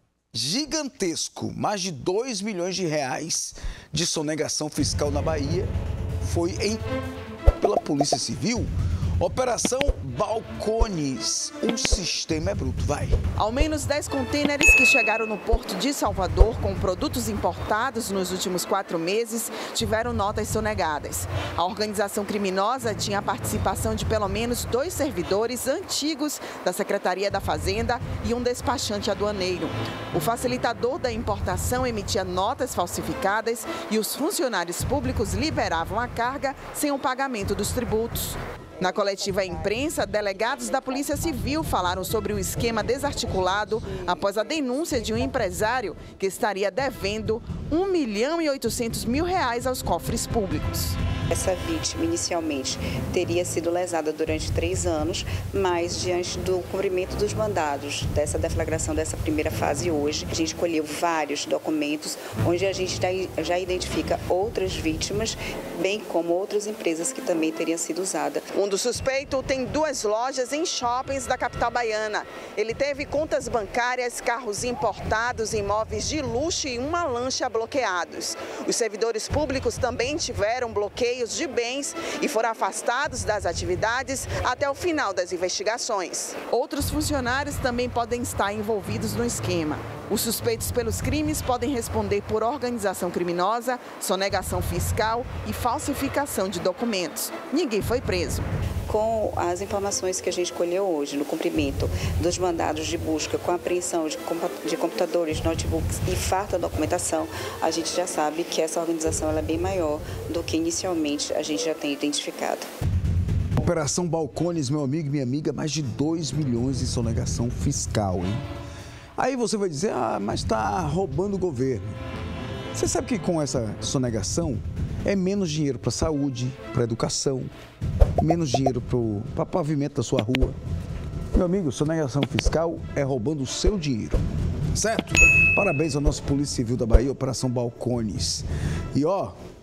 gigantesco, mais de 2 milhões de reais de sonegação fiscal na Bahia, foi em pela Polícia Civil. Operação Balcones. O sistema é bruto, vai. Ao menos 10 contêineres que chegaram no porto de Salvador com produtos importados nos últimos quatro meses tiveram notas sonegadas. A organização criminosa tinha a participação de pelo menos dois servidores antigos da Secretaria da Fazenda e um despachante aduaneiro. O facilitador da importação emitia notas falsificadas e os funcionários públicos liberavam a carga sem o pagamento dos tributos. Na coletiva imprensa, delegados da Polícia Civil falaram sobre o esquema desarticulado após a denúncia de um empresário que estaria devendo 1 milhão e 800 mil reais aos cofres públicos. Essa vítima inicialmente teria sido lesada durante três anos, mas diante do cumprimento dos mandados dessa deflagração dessa primeira fase hoje, a gente colheu vários documentos onde a gente já identifica outras vítimas, bem como outras empresas que também teriam sido usadas. Um dos suspeitos tem duas lojas em shoppings da capital baiana. Ele teve contas bancárias, carros importados, imóveis de luxo e uma lancha bloqueados. Os servidores públicos também tiveram bloqueio bloqueios de bens e foram afastados das atividades até o final das investigações. Outros funcionários também podem estar envolvidos no esquema. Os suspeitos pelos crimes podem responder por organização criminosa, sonegação fiscal e falsificação de documentos. Ninguém foi preso com as informações que a gente colheu hoje no cumprimento dos mandados de busca com apreensão de computadores, notebooks e farta documentação, a gente já sabe que essa organização é bem maior do que inicialmente a gente já tem identificado. Operação Balcones, meu amigo e minha amiga, mais de 2 milhões de sonegação fiscal, hein? Aí você vai dizer, ah, mas está roubando o governo. Você sabe que com essa sonegação é menos dinheiro para saúde, para educação, menos dinheiro para pavimento da sua rua. Meu amigo, sonegação fiscal é roubando o seu dinheiro, certo? Parabéns ao nosso Polícia Civil da Bahia, Operação Balcones. E ó,